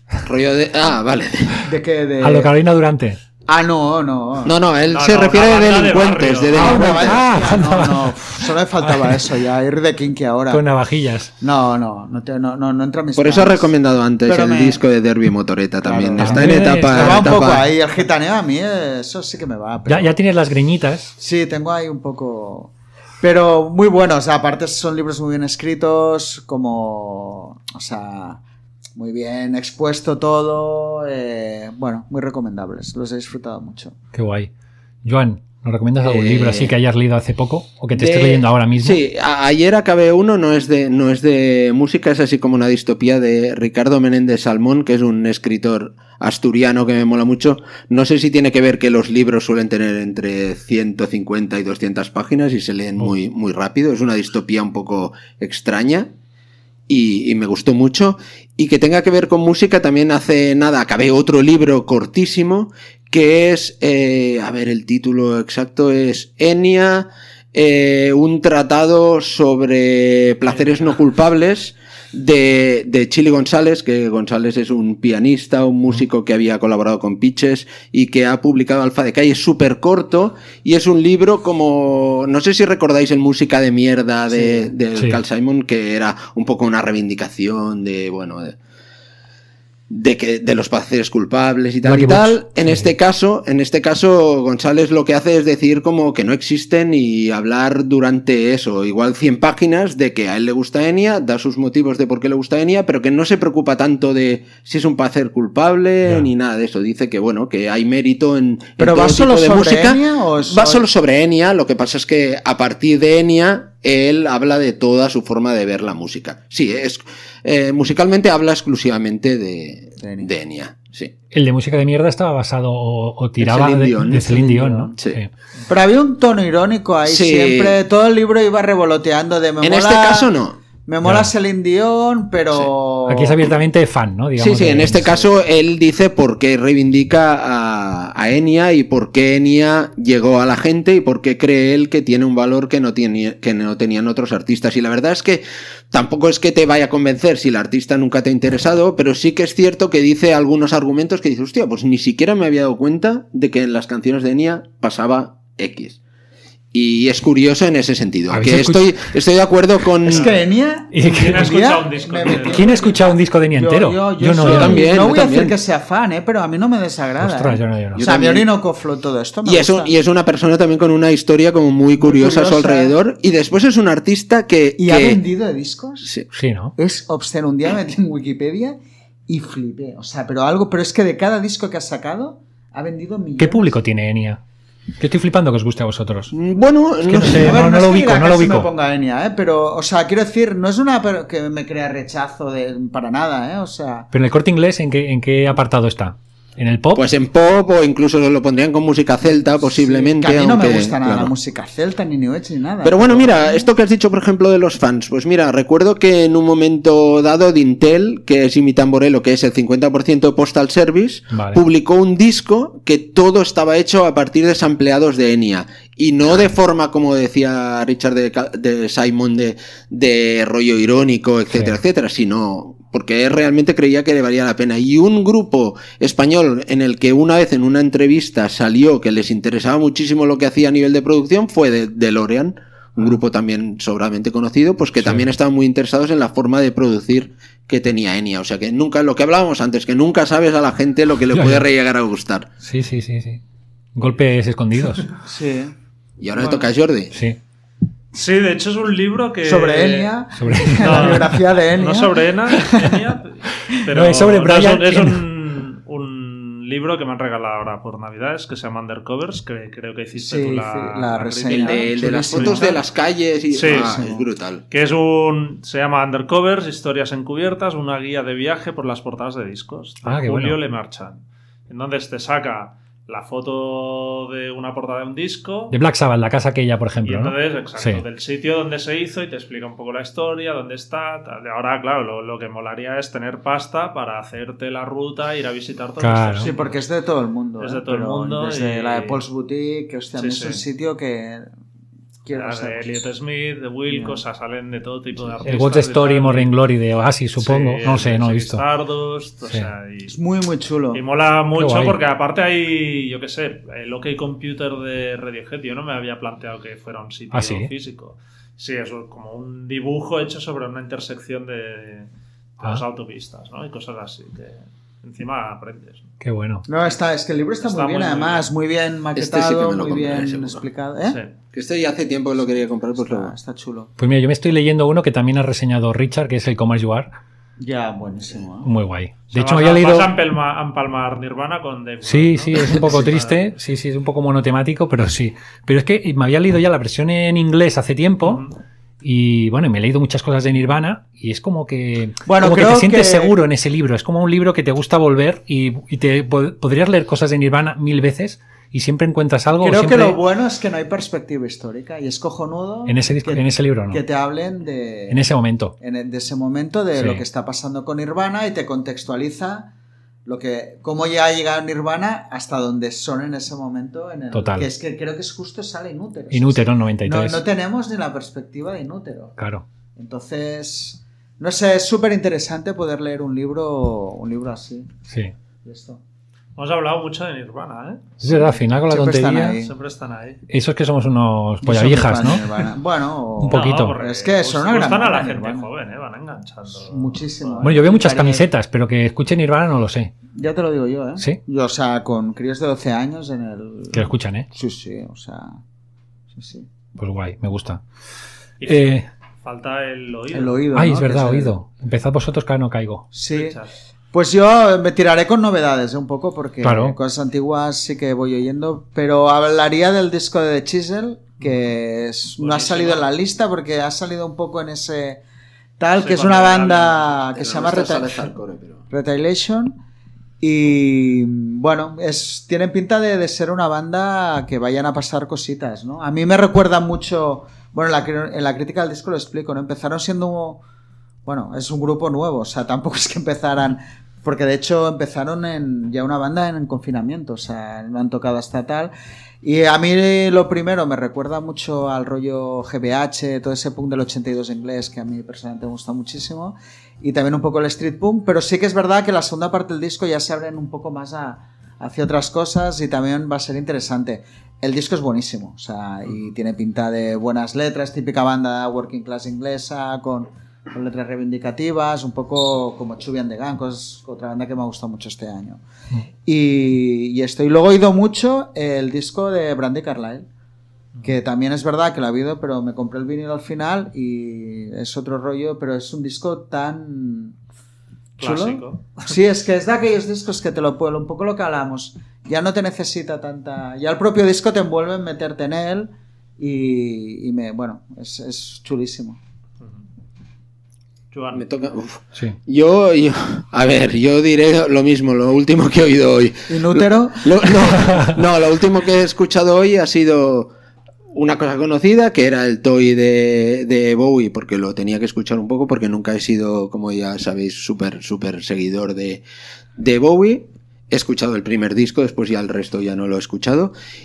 Rollo de. Ah, vale. ¿De qué? De... A lo Carolina Durante. Ah, no, no. No, no, él No, se no, refiere a de delincuentes. de Ah, delincuentes. banda- Ah, no, no, solo me faltaba eso ya, ir de kinky ahora. Con navajillas. No, no, no, te- no, no, no entra en mis Por eso he recomendado antes Pero el me- disco de Derby Motoreta también. Claro. Está en Ah, etapa. Me va un etapa- poco ahí, el gitaneo a mí, eso sí que me va. pero- Ya, ya tienes las greñitas. Sí, tengo ahí un poco... Pero muy buenos, aparte son libros muy bien escritos, como... O sea, muy bien expuesto todo, eh, bueno, muy recomendables, los he disfrutado mucho. Qué guay. Joan, ¿nos recomiendas algún Eh, libro así que hayas leído hace poco o que te de- estés leyendo ahora mismo? Sí, ayer acabé uno, no es, de, no es de música, es así como una distopía de Ricardo Menéndez Salmón, que es un escritor asturiano que me mola mucho. No sé si tiene que ver que los libros suelen tener entre 150 y 200 páginas y se leen muy, muy rápido. Es una distopía un poco extraña. Y, y me gustó mucho. Y que tenga que ver con música, también hace nada acabé otro libro cortísimo que es, eh, a ver, el título exacto es Enya, eh, un tratado sobre placeres no culpables de, de Chili González, que González es un pianista, un músico que había colaborado con Pitches y que ha publicado Alfa de Calle, es súper corto y es un libro como, no sé si recordáis el Música de Mierda de, del Sí. Carl Simon, que era un poco una reivindicación de, bueno, de, de que de los placeres culpables y tal y tal. En Sí, este caso, en este caso González lo que hace es decir como que no existen y hablar durante eso, igual 100 páginas de que a él le gusta Enya, da sus motivos de por qué le gusta Enya, pero que no se preocupa tanto de si es un placer culpable ni nada de eso. Dice que bueno, que hay mérito en, en ¿Pero todo va solo tipo de sobre música. Enya o Va solo sobre Enya, lo que pasa es que a partir de Enya él habla de toda su forma de ver la música. Sí, es eh, musicalmente habla exclusivamente de, De Enya. Sí. El de música de mierda estaba basado o, o tiraba Celine de, Dion. de Celine Dion, ¿no? Sí. Pero había un tono irónico ahí Sí. siempre, todo el libro iba revoloteando de me En mola- este caso no. Me mola. Celine Dion, pero... Aquí es abiertamente fan, ¿no? Digamos, Sí, sí, en este caso él dice por qué reivindica a, a Enya y por qué Enya llegó a la gente y por qué cree él que tiene un valor que no, tiene, que no tenían otros artistas. Y la verdad es que tampoco es que te vaya a convencer si el artista nunca te ha interesado, pero sí que es cierto que dice algunos argumentos que dice, hostia, pues ni siquiera me había dado cuenta de que en las canciones de Enya pasaba X. Y es curioso en ese sentido. ¿Habéis Que estoy, estoy de acuerdo con... Es que. ¿Y ¿Quién ha escuchado un disco? de- ¿Quién ha escuchado un disco de Yo- entero? Yo, yo no, soy- también, no voy a decir que sea fan, ¿eh? pero a mí no me desagrada. Ostras, ¿eh? yo no, yo no. O sea, a mí también. Orinoco Flow, todo esto me Y es, y es una persona también con una historia como muy curiosa, a su alrededor. Y después es un artista que... ¿Y que- ha vendido de discos? Sí. Sí, ¿no? Es obsceno. Un día me metí en Wikipedia y flipé. O sea, pero algo... Pero es que de cada disco que ha sacado, ha vendido millones. ¿Qué público tiene Enya? Yo estoy flipando que os guste a vosotros. Bueno, que no sé. sé. A ver, no no, lo que ubico, no que lo se me ubico. ponga Enya, ¿eh? Pero, o sea, quiero decir, no es una que me crea rechazo de, para nada, ¿eh? O sea... Pero en el corte inglés, ¿en qué, en qué apartado está? ¿En el pop? Pues en pop o incluso lo pondrían con música celta posiblemente. que a mí no me gusta nada claro. la música celta, ni New Age, ni nada. Pero bueno, mira, esto que has dicho, por ejemplo, de los fans. Pues mira, recuerdo que en un momento dado, Dintel, que es Imitamborelo, que es el 50% de Postal Service, Vale. publicó un disco que todo estaba hecho a partir de sampleados de Enya. Y no de forma, como decía Richard de, de Simon, de, de rollo irónico, etcétera, Sí. etcétera, sino porque él realmente creía que le valía la pena. Y un grupo español en el que una vez en una entrevista salió que les interesaba muchísimo lo que hacía a nivel de producción fue de, DeLorean, un grupo también sobradamente conocido, pues que Sí. también estaban muy interesados en la forma de producir que tenía Enya. O sea que nunca, lo que hablábamos antes, que nunca sabes a la gente lo que le Ya, puede llegar a gustar. Sí, sí, sí, sí. Golpes escondidos. Sí. Y ahora le toca a Jordi. Sí. Sí, de hecho es un libro que... Sobre Enya. Sobre- la biografía de Enya. No sobre Enya, Enya, pero No, es sobre es Brian un- es, un, un libro que me han regalado ahora por Navidades que se llama Undercovers, que creo que hiciste Sí, tú sí, la, la la reseña. El de, el de las fotos de las calles y Sí, ah, sí. es brutal. que es un se llama Undercovers, historias encubiertas, una guía de viaje por las portadas de discos. de Ah, qué Julio bueno. Le Marchand. Entonces te saca la foto de una portada de un disco. De Black Sabbath, la casa aquella, por Y ejemplo. ¿no? entonces, exacto, Sí. del sitio donde se hizo y te explica un poco la historia, dónde está. Tal. Y Ahora, claro, lo, lo que molaría es tener pasta para hacerte la ruta, ir a visitar todo Claro. Sí, porque es de todo el mundo. Es ¿eh? de todo el mundo Desde y- la de Paul's Boutique, que hostia, Sí, es un sitio que quiero Las de. Elliot Smith, de Wilco, o sea, salen de todo tipo de artistas. El y Story. Morning Glory de Oasis, supongo. Sí, no sé, no he visto. Stardust, o sea, y- Es muy, muy chulo. Y mola mucho porque aparte hay, yo qué sé, el OK Computer de Radiohead, yo no me había planteado que fuera un sitio Ah, ¿sí? físico. Sí, es como un dibujo hecho sobre una intersección de, de las Ah. autopistas, ¿no? Y cosas así que encima aprendes. Qué bueno. No, está, es que el libro está, Está muy bien, muy, además, muy bien Este sí maquetado, que me lo muy bien seguro. explicado. ¿eh? Sí. Que este ya hace tiempo que lo quería comprar, pues Está, lo... está chulo. Pues mira, yo me estoy leyendo uno que también ha reseñado Richard, que es el Commerce You Are. Ya, buenísimo. ¿eh? Muy guay. O De sea, hecho, vas me había leído. vas a empalmar Nirvana con Dave Sí, sí, es un poco triste. Sí, sí, es un poco monotemático, pero sí. Pero es que me había leído ya la versión en inglés hace tiempo. Y bueno, me he leído muchas cosas de Nirvana y es como que, Bueno, como que te sientes que- seguro en ese libro. Es como un libro que te gusta volver y, y te po- podrías leer cosas de Nirvana mil veces y siempre encuentras algo. Creo que lo bueno es que no hay perspectiva histórica y es cojonudo en ese disco, que, en ese libro, ¿no? que te hablen de, En ese momento. en de ese momento de Sí. lo que está pasando con Nirvana y te contextualiza lo que cómo ya ha llegado Nirvana hasta donde son en ese momento en el, Total. que es que creo que es justo sale Inútero Inútero, no, 93. no tenemos ni la perspectiva de Inútero Claro. entonces no sé es súper interesante poder leer un libro un libro así Sí. de esto. Hemos hablado mucho de Nirvana, ¿eh? Es verdad, al final con la Siempre están tontería. ahí. Siempre están ahí. Eso es que somos unos Yo polla soy muy viejas, fan de ¿no? Nirvana. bueno Un poquito. Es que son una gran a la gente Nirvana. joven, ¿eh? Van enganchando. Muchísimo. Bueno, yo veo muchas camisetas, pero que escuche Nirvana no lo sé. Ya te lo digo yo, ¿eh? ¿Sí? Yo, o sea, con críos de 12 años en el... Que lo escuchan, ¿eh? Sí, sí, o sea... Sí, sí. Pues guay, me gusta. Y Eh, Falta el oído. El oído, ay, ¿no? es verdad, el- oído. Empezad vosotros que ahora no caigo. Sí. Richard. Pues yo me tiraré con novedades ¿eh? un poco porque Claro. cosas antiguas sí que voy oyendo, pero hablaría del disco de The Chisel, que es- no ha salido en la lista porque ha salido un poco en ese tal, Sí, que es una banda la- que se llama no está Reta- sale hardcore, pero- Retaliation. Y bueno, es, tienen pinta de, de ser una banda que vayan a pasar cositas, ¿no? A mí me recuerda mucho, bueno, en la, en la crítica del disco lo explico, ¿no? Empezaron siendo, bueno, es un grupo nuevo, o sea, tampoco es que empezaran, porque de hecho empezaron en ya una banda en, confinamiento, o sea, no han tocado hasta tal. Y a mí lo primero me recuerda mucho al rollo GBH, todo ese punk del 82 inglés que a mí personalmente me gusta muchísimo. Y también un poco el street punk, pero sí que es verdad que la segunda parte del disco ya se abren un poco más a, hacia otras cosas y también va a ser interesante. El disco es buenísimo, o sea, y tiene pinta de buenas letras, típica banda working class inglesa, con, con letras reivindicativas, un poco como Chubby and the Gang, cosas- otra banda que me ha gustado mucho este año. Y, y esto, y luego he oído mucho el disco de Brandy Carlile, que también es verdad que lo ha habido, pero me compré el vinilo al final y es otro rollo, pero es un disco tan chulo. Clásico. Sí, es que es de aquellos discos que te lo puedo, un poco lo que hablamos. Ya no te necesita tanta. Ya el propio disco te envuelve en meterte en él y, y me, bueno, es, es chulísimo. Joan, Me toca. uf. Sí. Yo, yo- a ver, yo diré lo mismo, lo último que he oído hoy. Inútero. Lo- no, no, lo último que he escuchado hoy ha sido una cosa conocida, que era el toy de, de Bowie, porque lo tenía que escuchar un poco, porque nunca he sido, como ya sabéis, súper, súper seguidor de, de Bowie. He escuchado el primer disco, después ya el resto ya no lo he escuchado.